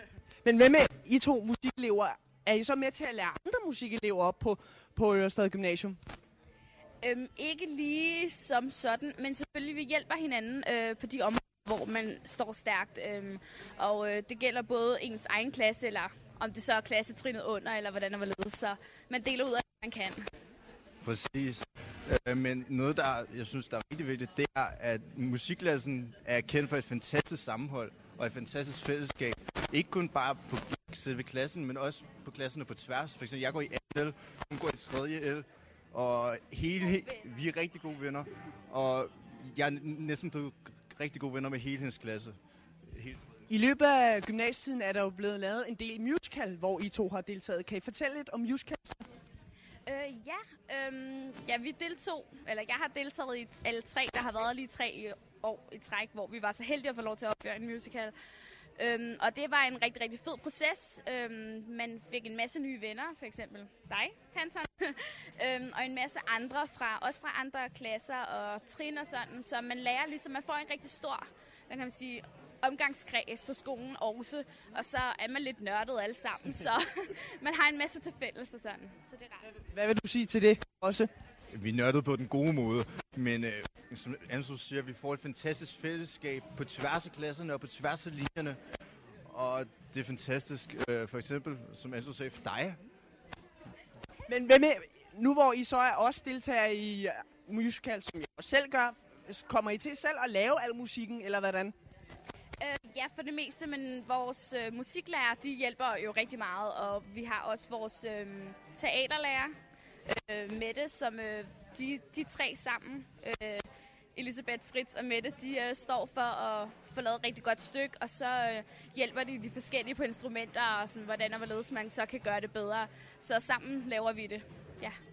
Men hvad med I to musikelever? Er I så med til at lære andre musikelever op på, på Ørestad Gymnasium? Øhm, ikke lige som sådan, men selvfølgelig vi hjælper hinanden øh, på de områder, hvor man står stærkt. Øhm, og øh, det gælder både ens egen klasse, eller om det så er klassetrinnet under, eller hvordan det var ledet. Så man deler ud af, hvad man kan. Præcis. Øh, men noget, der jeg synes, der er rigtig vigtigt, det er, at musikklassen er kendt for et fantastisk sammenhold og et fantastisk fællesskab. Ikke kun bare på selve klassen, men også på klasserne på tværs. For eksempel, jeg går i 2. L, hun går i 3. Og hele, vi er rigtig gode venner. Og jeg er næsten blevet rigtig gode venner med hele hendes klasse. Hele tiden. I løbet af gymnasietiden er der jo blevet lavet en del musical, hvor I to har deltaget. Kan I fortælle lidt om musicals? Øh, ja, øhm, ja, vi deltog, eller jeg har deltaget i alle tre, der har været lige tre år i træk, hvor vi var så heldige at få lov til at opføre en musical. Øhm, og det var en rigtig, rigtig fed proces. Øhm, man fik en masse nye venner, for eksempel dig, Panton, øhm, og en masse andre, fra, også fra andre klasser og trin og sådan, så man lærer ligesom, man får en rigtig stor, hvad kan man sige, omgangskreds på skolen også, og så er man lidt nørdet alle sammen, så man har en masse til fælles og sådan, så det er rart. Hvad vil du sige til det også? Vi nørdede på den gode måde, men øh, som Anso siger, vi får et fantastisk fællesskab på tværs af klasserne og på tværs af linjerne. Og det er fantastisk, øh, for eksempel, som Anso sagde, for dig. Men hvad med, nu hvor I så er også deltager i uh, musical, som jeg også selv gør, kommer I til selv at lave al musikken, eller hvordan? Øh, ja, for det meste, men vores øh, musiklærer, de hjælper jo rigtig meget, og vi har også vores øh, teaterlærer, øh, Mette, som øh, de, de tre sammen, øh, Elisabeth, Fritz og Mette, de øh, står for at få lavet et rigtig godt stykke, og så øh, hjælper de de forskellige på instrumenter, og sådan, hvordan og hvorledes man så kan gøre det bedre. Så sammen laver vi det. Ja.